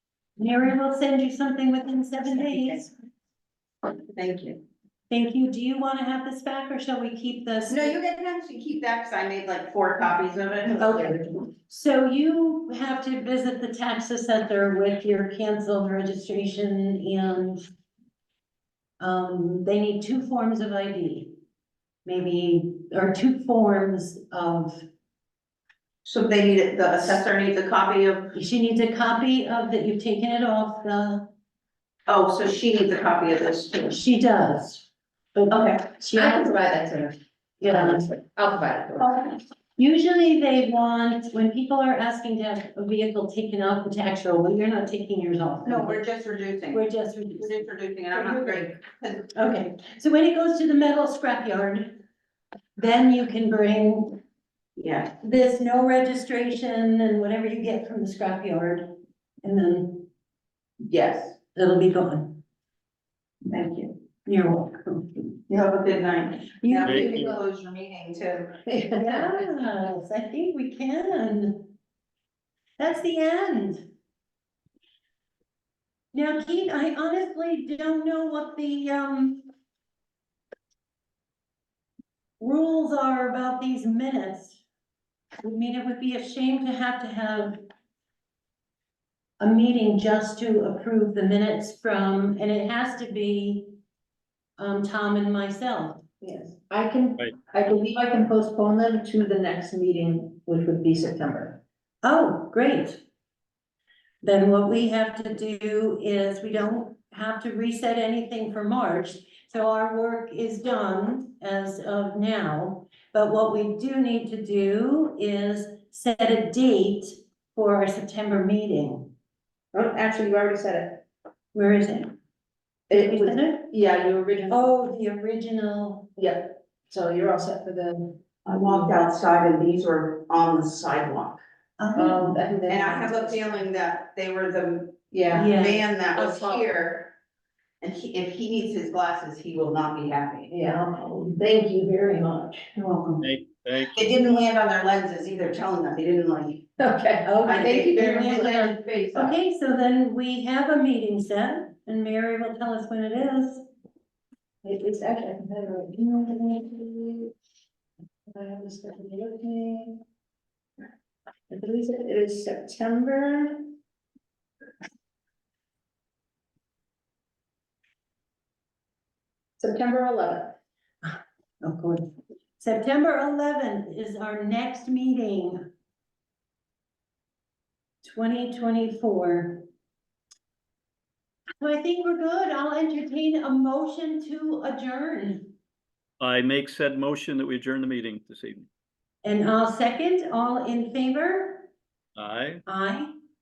Mary will send you something within seven days. Thank you. Thank you. Do you want to have this back or shall we keep this? No, you can actually keep that, because I made like four copies of it. Okay. So you have to visit the tax assessor with your canceled registration and um, they need two forms of ID, maybe, or two forms of, So they need, it- the assessor needs a copy of, she needs a copy of that you've taken it off the, oh, so she needs a copy of this too. she does. But Okay. she, I can provide that to her. Um, yeah. I'll provide it to her. Usually they want, when people are asking to have a vehicle taken off the tax roll, well, you're not taking yours off. No, we're just reducing. We're just We're reducing. just reducing, and I'm not great. Okay, so when it goes to the metal scrapyard, then you can bring Yeah, this no registration and whatever you get from the scrapyard. And then yes, it'll be gone. thank you. You're welcome. You have a good night. You- Now, Thank you can you. close your meeting too. Yes, I think we can. That's the end. Now, Keith, I honestly don't know what the, um, rules are about these minutes. I mean, it would be a shame to have to have a meeting just to approve the minutes from, and it has to be, um, Tom and myself. Yes, I can, Right. I believe I can postpone them to the next meeting, which would be September. Oh, great. Then what we have to do is we don't have to reset anything for March. So our work is done as of now. But what we do need to do is set a date for our September meeting. Oh, actually, you already said Where is it? it. Did It we was, set it? yeah, you originally, Oh, the original. yeah, so you're all set for the, um, I walked outside and these were on the sidewalk. Oh. um, I think that- And I have a feeling that they were the Yeah, Yeah, man that was Us all. here. And he, if he needs his glasses, he will not be happy. yeah, thank you very much. you're welcome. Thank, thank, It didn't land on their lenses either, telling them, they didn't like. Okay. I think Okay. it didn't land on their face. Okay, so then we have a meeting set and Mary will tell us when it is. It- It's actually, I can have a email to Uh, me. I have this stuff in the other thing. I believe it is September. September eleventh. Of course. September eleventh is our next meeting. Twenty twenty-four. So I think we're good. I'll entertain a motion to adjourn. I make said motion that we adjourn the meeting this evening. And I'll second, all in favor? Aye. Aye.